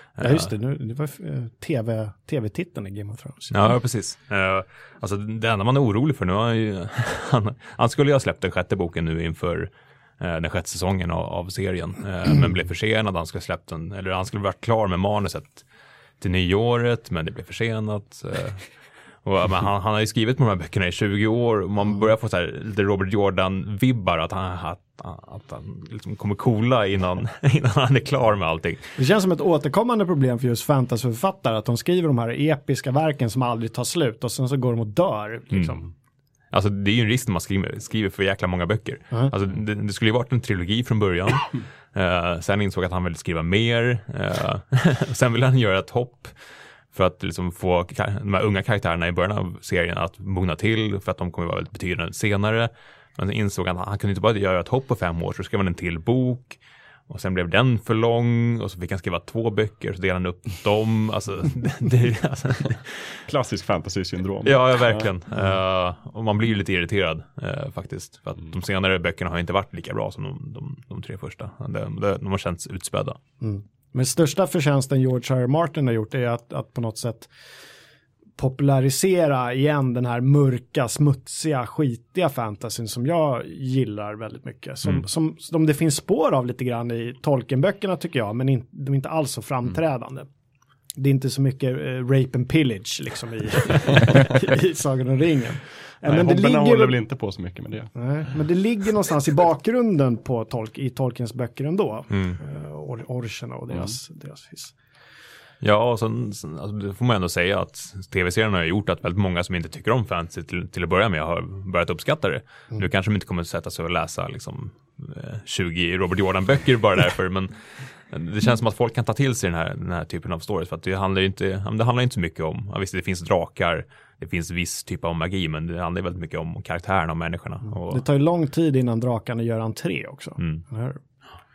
Ja, just det. Nu, det var uh, TV, tv-titeln i Game of Thrones. Ja, precis. Uh, alltså det enda man är orolig för nu, han, ju, han, han skulle ju ha släppt den sjätte boken nu inför den sjätte säsongen av, av serien, men blev försenad. Han skulle släppt den, eller han skulle varit klar med manuset till nyåret, men det blev försenat. Och, han, han, har ju skrivit på de här böckerna i 20 år och man börjar få så här, lite Robert Jordan-vibbar att han, att, att han liksom kommer coola innan, innan han är klar med allting. Det känns som ett återkommande problem för just fantasyförfattare att de skriver de här episka verken som aldrig tar slut och sen så går de och dör. Liksom. Mm. Alltså det är ju en risk när man skriver, skriver för jäkla många böcker. -huh. Alltså, det, det, skulle ju varit en trilogi från början. uh, sen insåg att han ville skriva mer. Uh, sen ville han göra ett hopp för att liksom få de här unga karaktärerna i början av serien att mogna till för att de kommer vara väldigt betydande senare. Men sen insåg han att han kunde inte bara göra ett hopp på fem år så skrev han en till bok och sen blev den för lång och så fick han skriva två böcker så delade han upp dem. Alltså, det, alltså, Klassisk fantasy-syndrom. Ja, ja verkligen. Ja. Uh, och man blir lite irriterad uh, faktiskt. För att mm. de senare böckerna har inte varit lika bra som de, de, de tre första. De, de, de har känts utspädda. Mm. Men största förtjänsten George R. R. Martin har gjort är att, att på något sätt popularisera igen den här mörka, smutsiga, skitiga fantasyn som jag gillar väldigt mycket. Som, mm. som, som det finns spår av lite grann i Tolkien-böckerna tycker jag, men in, de är inte alls så framträdande. Mm. Det är inte så mycket uh, rape and pillage liksom i, i Sagan om ringen. Nej, men det ligger... håller väl inte på så mycket med det. Nej, men det ligger någonstans i bakgrunden på tolk, i Tolkiens böcker ändå. Mm. Uh, or, orcherna och deras, mm. deras his. Ja, och sen, sen alltså, det får man ändå säga att tv-serien har gjort att väldigt många som inte tycker om fantasy till, till att börja med har börjat uppskatta det. Mm. Nu kanske de inte kommer att sätta sig och läsa liksom, 20 eh, Robert Jordan-böcker bara därför, men det känns som att folk kan ta till sig den här, den här typen av stories för att det handlar inte, det handlar inte så mycket om, ja, visst det finns drakar, det finns viss typ av magi, men det handlar väldigt mycket om karaktärerna och människorna. Mm. Och... Det tar ju lång tid innan drakarna gör entré också. Mm.